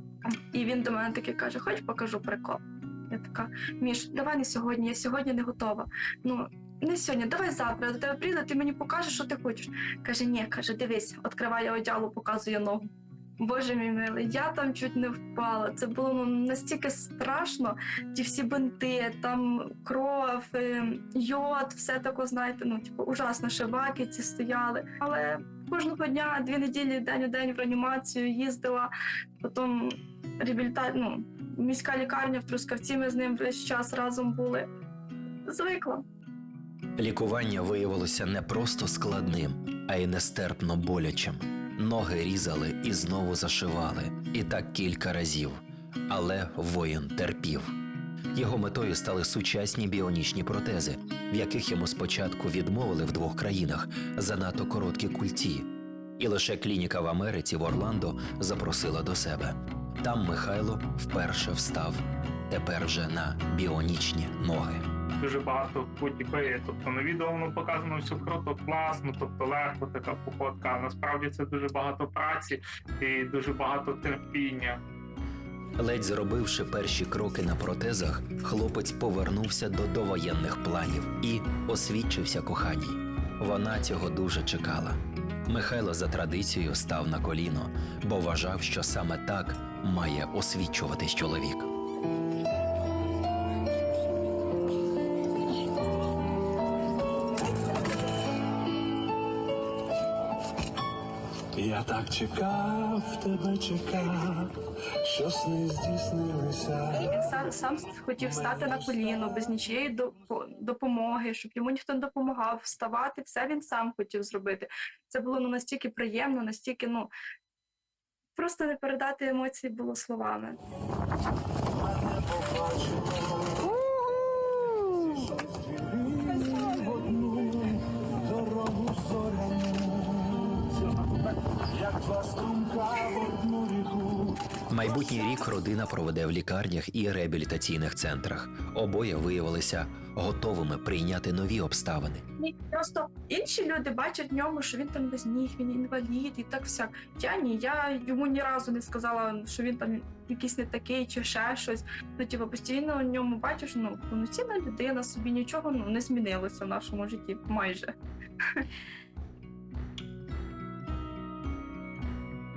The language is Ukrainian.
і він до мене таки каже: Хоч покажу прикол. Я така, Міш, давай не сьогодні, я сьогодні не готова. Ну, не сьогодні, давай завтра. До тебе прийду, ти мені покажеш, що ти хочеш. Каже, ні, каже, дивись, відкриває одягу, показує ногу. Боже мій милий, я там чуть не впала. Це було ну, настільки страшно. Ті всі бинти, там кров, е, йод, все таке, знаєте, ну типу ужасно, шибаки ці стояли. Але кожного дня, дві неділі, день у день в реанімацію їздила. Потім реабіліта... ну, міська лікарня в Трускавці. Ми з ним весь час разом були. Звикла. Лікування виявилося не просто складним, а й нестерпно болячим. Ноги різали і знову зашивали, і так кілька разів. Але воїн терпів. Його метою стали сучасні біонічні протези, в яких йому спочатку відмовили в двох країнах занадто короткі культі. І лише клініка в Америці в Орландо запросила до себе. Там Михайло вперше встав, тепер вже на біонічні ноги. Дуже багато путікає. Тобто на відео воно показано все круто, класно, тобто легко така походка. Насправді це дуже багато праці і дуже багато терпіння. Ледь зробивши перші кроки на протезах, хлопець повернувся до довоєнних планів і освідчився коханій. Вона цього дуже чекала. Михайло за традицією став на коліно, бо вважав, що саме так має освічуватись чоловік. Я так чекав, тебе чекав, що сни здійснилися. Він сам, сам хотів стати на коліно без нічиєї допомоги, щоб йому ніхто не допомагав вставати. Все він сам хотів зробити. Це було ну настільки приємно, настільки ну просто не передати емоції було словами. Майбутній рік родина проведе в лікарнях і реабілітаційних центрах. Обоє виявилися готовими прийняти нові обставини. Ні, просто інші люди бачать в ньому, що він там без ніг, він інвалід і так всяк. Я ні, я йому ні разу не сказала, що він там якийсь не такий чи ще щось. Ну, типу, постійно в ньому бачиш, ну повноцінна людина, собі нічого ну, не змінилося в нашому житті майже.